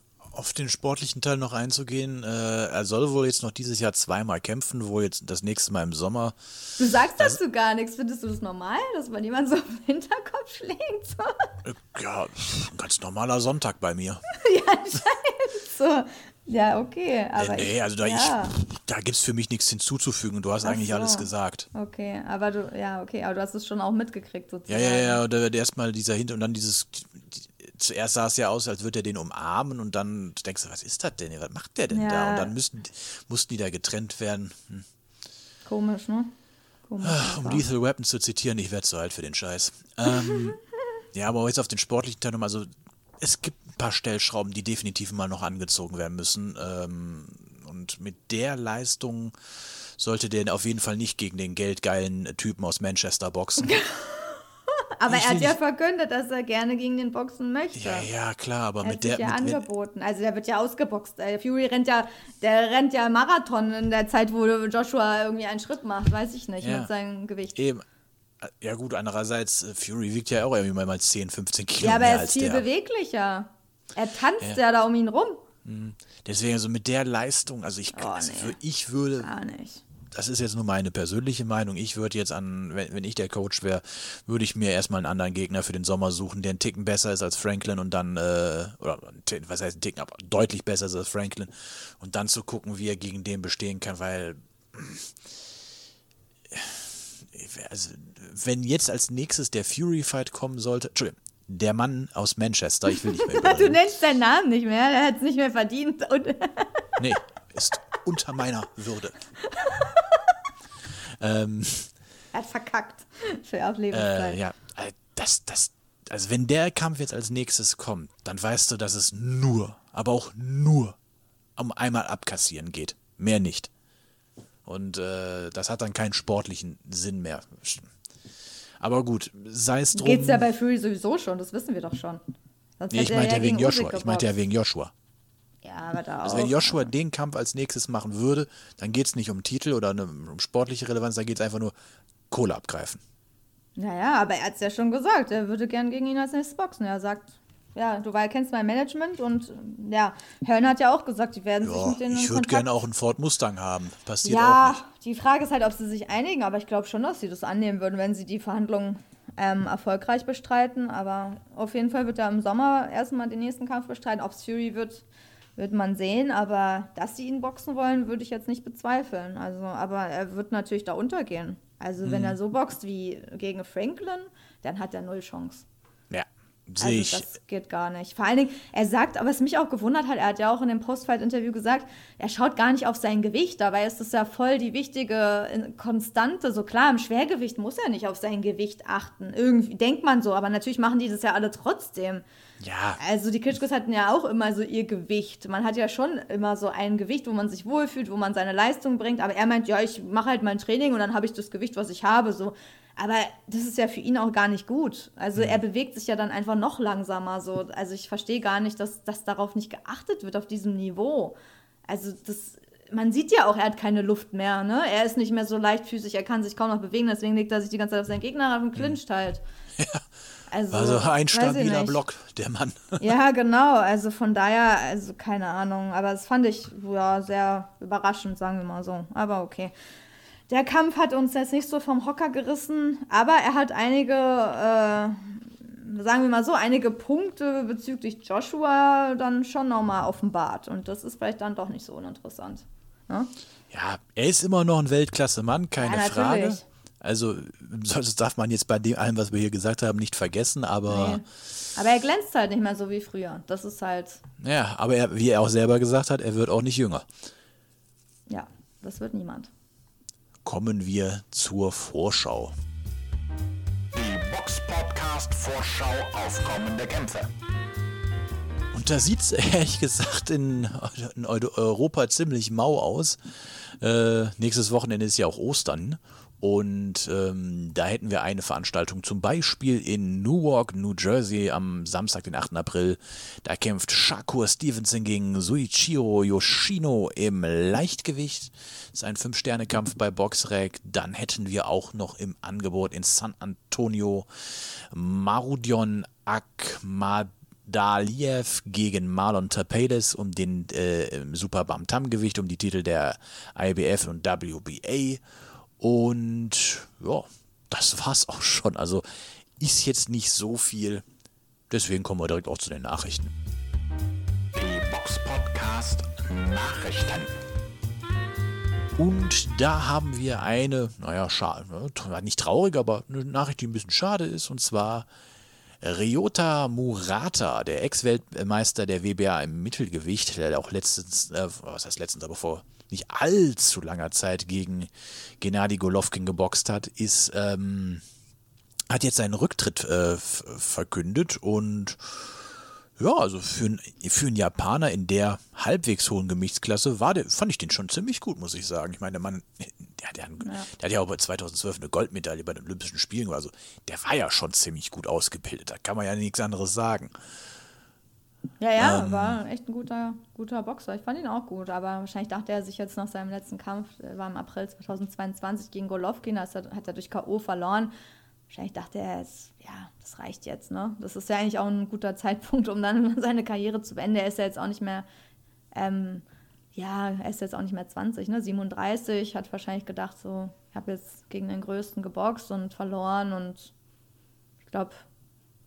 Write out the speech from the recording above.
auf den sportlichen Teil noch einzugehen. Äh, er soll wohl jetzt noch dieses Jahr zweimal kämpfen, wohl jetzt das nächste Mal im Sommer. Du sagst dazu gar nichts. Findest du das normal, dass man jemand so den Hinterkopf schlägt? So? Äh, ja, ganz normaler Sonntag bei mir. ja, anscheinend so. Ja, okay. Aber äh, nee, ich, also da, ja. ich, da gibt es für mich nichts hinzuzufügen. Du hast Ach eigentlich so. alles gesagt. Okay, aber du, ja, okay, aber du hast es schon auch mitgekriegt Ja, sozusagen. ja, ja, und äh, erstmal dieser Hinter und dann dieses. Zuerst sah es ja aus, als würde er den umarmen und dann denkst du, was ist das denn? Was macht der denn da? Ja. Und dann müssten, mussten die da getrennt werden. Hm. Komisch, ne? Komisch. Um einfach. Lethal Weapon zu zitieren, ich werde zu alt für den Scheiß. Ähm, ja, aber jetzt auf den sportlichen Teil nochmal, also es gibt ein paar Stellschrauben, die definitiv mal noch angezogen werden müssen. Ähm, und mit der Leistung sollte der auf jeden Fall nicht gegen den geldgeilen Typen aus Manchester boxen. aber er hat ja verkündet, dass er gerne gegen den boxen möchte. ja, ja, klar, aber Er mit hat sich der. ja mit, angeboten. Also der wird ja ausgeboxt. Fury rennt ja, der rennt ja Marathon in der Zeit, wo Joshua irgendwie einen Schritt macht, weiß ich nicht, Ja. mit seinem Gewicht. eben. Ja, gut, andererseits, äh, Fury wiegt ja auch irgendwie mal 10, 15 Kilo Ja, aber er ist viel der. beweglicher. Er tanzt Ja. ja. da um ihn rum. Deswegen, also mit der Leistung, also ich, Oh, also nee. ich würde Gar nicht. Das ist jetzt nur meine persönliche Meinung. Ich würde jetzt an, wenn, wenn ich der Coach wäre, würde ich mir erstmal einen anderen Gegner für den Sommer suchen, der einen Ticken besser ist als Franklin und dann, äh, oder einen was heißt ein Ticken, aber deutlich besser ist als Franklin und dann zu gucken, wie er gegen den bestehen kann, weil also, wenn jetzt als nächstes der Fury-Fight kommen sollte, Entschuldigung, der Mann aus Manchester, ich will nicht mehr Du nennst seinen Namen nicht mehr, der hat es nicht mehr verdient. Und Nee, ist unter meiner Würde. ähm, er hat verkackt für auf Lebenszeit. Äh, ja, äh, das, das, also wenn der Kampf jetzt als nächstes kommt, dann weißt du, dass es nur, aber auch nur um einmal abkassieren geht. Mehr nicht. Und äh, das hat dann keinen sportlichen Sinn mehr. Aber gut, sei es drum. Geht's ja bei Fury sowieso schon, das wissen wir doch schon. Sonst nee, ich meinte ja wegen Joshua. Ich meinte ja wegen Joshua. Ja, aber da Also auch. wenn Joshua den Kampf als nächstes machen würde, dann geht es nicht um Titel oder eine, um sportliche Relevanz, da geht es einfach nur Kohle abgreifen. Naja, aber er hat es ja schon gesagt, er würde gern gegen ihn als nächstes boxen. Er sagt, ja, du weil- kennst mein Management und ja, Hearn hat ja auch gesagt, die werden sich Ja, mit denen ich würde gerne auch einen Ford Mustang haben. Passiert auch Ja, nicht. die Frage ist halt, ob sie sich einigen, aber ich glaube schon, dass sie das annehmen würden, wenn sie die Verhandlungen ähm, erfolgreich bestreiten. Aber auf jeden Fall wird er im Sommer erstmal den nächsten Kampf bestreiten. Ob es Fury wird, wird man sehen. Aber dass sie ihn boxen wollen, würde ich jetzt nicht bezweifeln. Also, aber er wird natürlich da untergehen. Also wenn er so boxt wie gegen Franklin, dann hat er null Chance. Ja, sehe Also ich. das geht gar nicht. Vor allen Dingen, er sagt, aber was mich auch gewundert hat, er hat ja auch in dem Postfight-Interview gesagt, er schaut gar nicht auf sein Gewicht. Dabei ist das ja voll die wichtige äh, Konstante. So klar, im Schwergewicht muss er nicht auf sein Gewicht achten. Irgendwie denkt man so, aber natürlich machen die das ja alle trotzdem. Ja, Also die Klitschkos hatten ja auch immer so ihr Gewicht. Man hat ja schon immer so ein Gewicht, wo man sich wohlfühlt, wo man seine Leistung bringt. Aber er meint, ja, ich mache halt mein Training und dann habe ich das Gewicht, was ich habe. So. Aber das ist ja für ihn auch gar nicht gut. Also er bewegt sich ja dann einfach noch langsamer. So. Also ich verstehe gar nicht, dass, dass darauf nicht geachtet wird, auf diesem Niveau. Also das, man sieht ja auch, er hat keine Luft mehr. Ne? Er ist nicht mehr so leichtfüßig, er kann sich kaum noch bewegen, deswegen legt er sich die ganze Zeit auf seinen Gegner ab und clincht halt. Also, also ein stabiler. Block, der Mann. Ja, genau. Also von daher, also keine Ahnung. Aber das fand ich ja sehr überraschend, sagen wir mal so. Aber okay. Der Kampf hat uns jetzt nicht so vom Hocker gerissen, aber er hat einige, äh, sagen wir mal so, einige Punkte bezüglich Joshua dann schon nochmal offenbart. Und das ist vielleicht dann doch nicht so uninteressant. Ne? Ja, er ist immer noch ein Weltklasse-Mann, keine Ja, Frage. Also, das darf man jetzt bei dem allem, was wir hier gesagt haben, nicht vergessen, aber Nee. Aber er glänzt halt nicht mehr so wie früher. Das ist halt, ja, aber er, wie er auch selber gesagt hat, er wird auch nicht jünger. ja, das wird niemand. Kommen wir zur Vorschau. Die Box Podcast Vorschau auf kommende Kämpfe. Und da sieht es ehrlich gesagt in, in Eu- Europa ziemlich mau aus. Äh, nächstes Wochenende ist ja auch Ostern. Und ähm, da hätten wir eine Veranstaltung zum Beispiel in Newark, New Jersey am Samstag, den 8. April. Da kämpft Shakur Stevenson gegen Suichiro Yoshino im Leichtgewicht. Das ist ein Fünf-Sterne-Kampf bei Boxrec. Dann hätten wir auch noch im Angebot in San Antonio Marudion Akmad Daliev gegen Marlon Tapedes um den äh, Super Bantam-Gewicht, um die Titel der IBF und WBA. Und ja, das war's auch schon. Also ist jetzt nicht so viel. Deswegen kommen wir direkt auch zu den Nachrichten. Die Box Podcast Nachrichten. Und da haben wir eine, naja, schade, ne, nicht traurig, aber eine Nachricht, die ein bisschen schade ist. Und zwar Ryota Murata, der Ex-Weltmeister der WBA im Mittelgewicht, der auch letztens, äh, was heißt letztens, aber vor nicht allzu langer Zeit gegen Gennady Golovkin geboxt hat, ist, ähm, hat jetzt seinen Rücktritt äh, verkündet und ja, also für, einen- für einen Japaner in der halbwegs hohen Gewichtsklasse war der, fand ich den schon ziemlich gut, muss ich sagen. Ich meine, der Mann, der hat ja, einen, der hat ja auch bei 2012 eine Goldmedaille bei den Olympischen Spielen, also der war ja schon ziemlich gut ausgebildet, da kann man ja nichts anderes sagen. Ja, ja, Ähm. war echt ein guter, guter Boxer. Ich fand ihn auch gut, aber wahrscheinlich dachte er sich jetzt nach seinem letzten Kampf, war im April 2022 gegen Golovkin, da hat er durch K.O. verloren. Wahrscheinlich dachte er, jetzt, ja, das reicht jetzt, ne? Das ist ja eigentlich auch ein guter Zeitpunkt, um dann seine Karriere zu beenden. Er ist ja jetzt auch nicht mehr, ähm, ja, er ist jetzt auch nicht mehr 20, ne? 37, hat wahrscheinlich gedacht, so, ich habe jetzt gegen den Größten geboxt und verloren und ich glaube,